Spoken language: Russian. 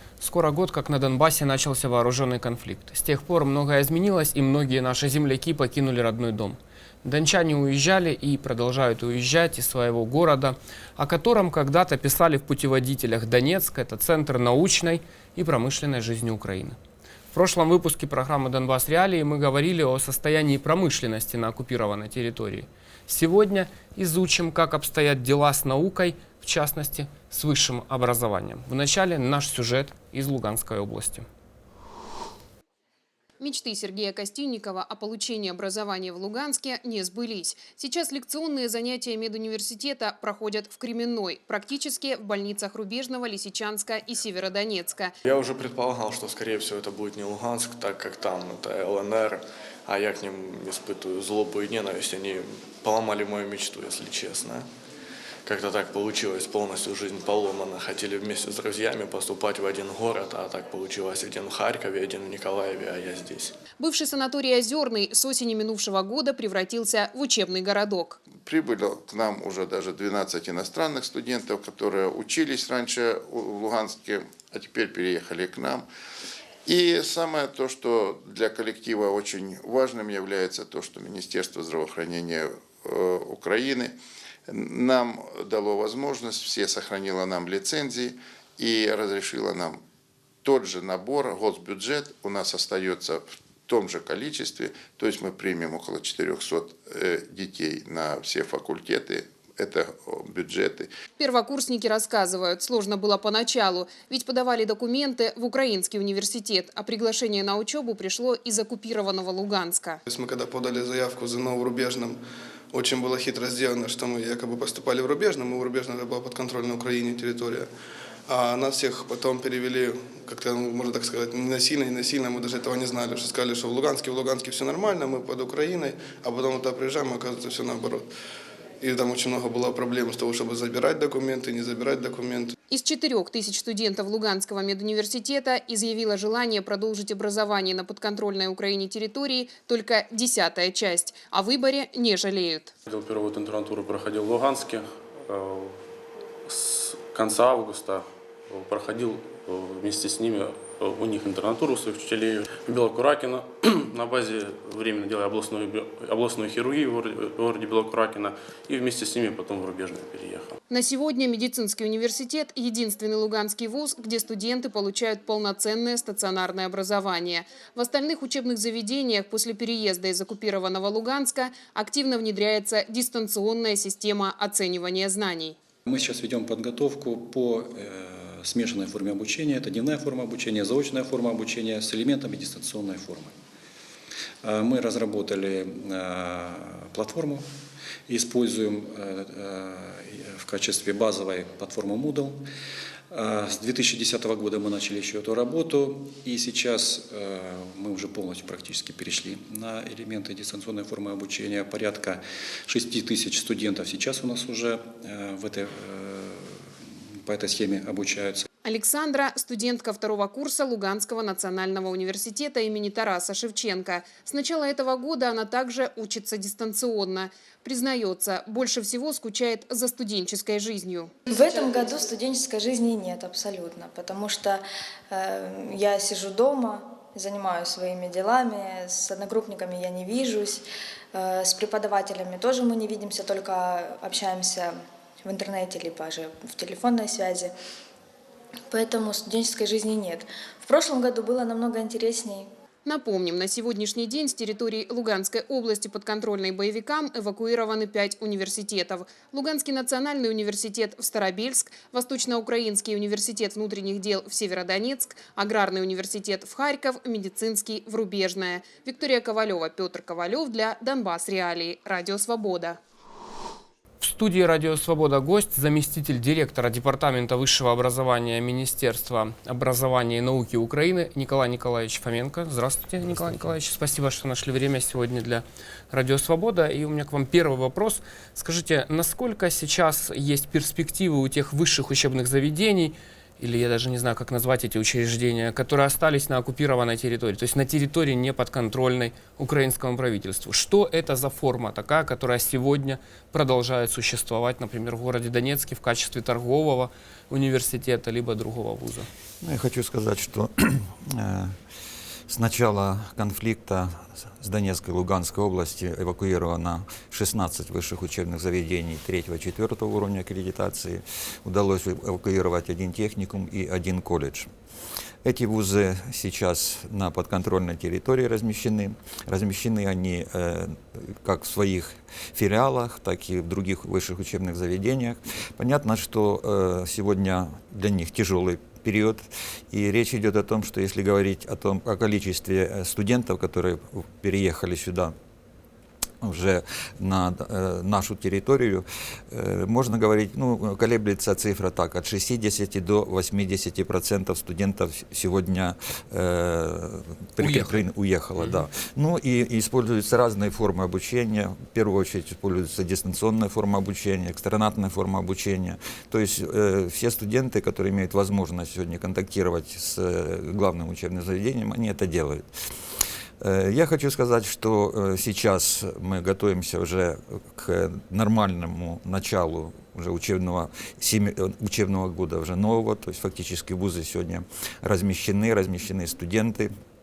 Скоро год, как на Донбассе начался вооруженный конфликт. С тех пор многое изменилось, и многие наши земляки покинули родной дом. Дончане уезжали и продолжают уезжать из своего города, о котором когда-то писали в путеводителях Донецк. Это центр научной и промышленной жизни Украины. В прошлом выпуске программы «Донбасс Реалии» мы говорили о состоянии промышленности на оккупированной территории. Сегодня изучим, как обстоят дела с наукой, в частности, с высшим образованием. Вначале наш сюжет из Луганской области. Мечты Сергея Костинникова о получении образования в Луганске не сбылись. Сейчас лекционные занятия медуниверситета проходят в Кременной, практически в больницах Рубежного, Лисичанска и Северодонецка. Я уже предполагал, что, скорее всего, это будет не Луганск, так как там это ЛНР, а я к ним испытываю злобу и ненависть. Они поломали мою мечту, если честно. Как-то так получилось, полностью жизнь поломана. Хотели вместе с друзьями поступать в один город, а так получилось один в Харькове, один в Николаеве, а я здесь. Бывший санаторий «Озерный» с осени минувшего года превратился в учебный городок. Прибыло к нам уже даже 12 иностранных студентов, которые учились раньше в Луганске, а теперь переехали к нам. И самое то, что для коллектива очень важным является то, что Министерство здравоохранения э, Украины нам дало возможность, все сохранило нам лицензии и разрешило нам тот же набор, госбюджет у нас остается в том же количестве, то есть мы примем около 400 э, детей на все факультеты, это бюджеты. Первокурсники рассказывают, сложно было поначалу, ведь подавали документы в Украинский университет, а приглашение на учебу пришло из оккупированного Луганска. То есть мы когда подали заявку за Новорубежным, очень было хитро сделано, что мы якобы поступали в Рубежном, мы в Рубежном это была подконтрольная Украине территория. А нас всех потом перевели, как-то, ну, можно так сказать, не насильно, не насильно, мы даже этого не знали, что сказали, что в Луганске, в Луганске все нормально, мы под Украиной, а потом туда приезжаем, оказывается, все наоборот. И там очень много было проблем с того, чтобы забирать документы, не забирать документы. Из 4 тысяч студентов Луганского медуниверситета изъявила желание продолжить образование на подконтрольной Украине территории только десятая часть. О выборе не жалеют. Делал первую интернатуру проходил в Луганске. Э, С конца августа проходил э, вместе с ними э, у них интернатуру у своих учителей в Белокуракино. На базе временно делая областную, областную хирургию в городе, в городе Белокуракино. И вместе с ними потом в Рубежное переехал. На сегодня медицинский университет – единственный луганский вуз, где студенты получают полноценное стационарное образование. В остальных учебных заведениях после переезда из оккупированного Луганска активно внедряется дистанционная система оценивания знаний. Мы сейчас ведем подготовку по э, смешанной форме обучения. Это дневная форма обучения, заочная форма обучения с элементами дистанционной формы. Э, Мы разработали э, платформу, используем э, э, в качестве базовой платформу Moodle. Э, С 2010 года мы начали еще эту работу, и сейчас э, мы уже полностью практически перешли на элементы дистанционной формы обучения. Порядка 6 тысяч студентов сейчас у нас уже э, в этой, э, по этой схеме обучаются. Александра – студентка второго курса Луганского национального университета имени Тараса Шевченко. С начала этого года она также учится дистанционно. Признается, больше всего скучает за студенческой жизнью. В этом году студенческой жизни нет абсолютно, потому что э, я сижу дома, занимаюсь своими делами, с одногруппниками я не вижусь, э, с преподавателями тоже мы не видимся, только общаемся в интернете либо же в телефонной связи. Поэтому студенческой жизни нет. В прошлом году было намного интересней. Напомним, на сегодняшний день с территории Луганской области подконтрольной боевикам эвакуированы пять университетов. Луганский национальный университет в Старобельск, Восточноукраинский университет внутренних дел в Северодонецк, Аграрный университет в Харьков, Медицинский в Рубежное. Виктория Ковалева, Петр Ковалев для Донбасс Реалии. Радио Свобода. Студии «Радио Свобода» гость, заместитель директора Департамента высшего образования Министерства образования и науки Украины Николай Николаевич Фоменко. Здравствуйте, Николай Николаевич. Спасибо, что нашли время сегодня для «Радио Свобода». И у меня к вам первый вопрос. Скажите, насколько сейчас есть перспективы у тех высших учебных заведений или я даже не знаю, как назвать эти учреждения, которые остались на оккупированной территории, то есть на территории не подконтрольной украинскому правительству. Что это за форма такая, которая сегодня продолжает существовать, например, в городе Донецке в качестве торгового университета либо другого вуза? Ну, я хочу сказать, что э, с начала конфликта с Донецкой и Луганской области эвакуировано 16 высших учебных заведений 3-4 уровня аккредитации. Удалось эвакуировать один техникум и один колледж. Эти вузы сейчас на подконтрольной территории размещены. Размещены они э, как в своих филиалах, так и в других высших учебных заведениях. Понятно, что э, сегодня для них тяжелый период, и речь идет о том, что если говорить о том, о количестве э, студентов, которые переехали сюда уже на э, нашу территорию, э, можно говорить, ну, колеблется цифра так, от 60 до 80 процентов студентов сегодня э, при- уехало, да. Ну и, используются разные формы обучения, в первую очередь используется дистанционная форма обучения, экстранатная форма обучения, то есть э, все студенты, которые имеют возможность сегодня контактировать с э, главным учебным заведением, они это делают. Э, Я хочу сказать, что э, сейчас мы готовимся уже к нормальному началу уже учебного, э, учебного года уже нового, то есть фактически вузы сегодня размещены, размещены студенты,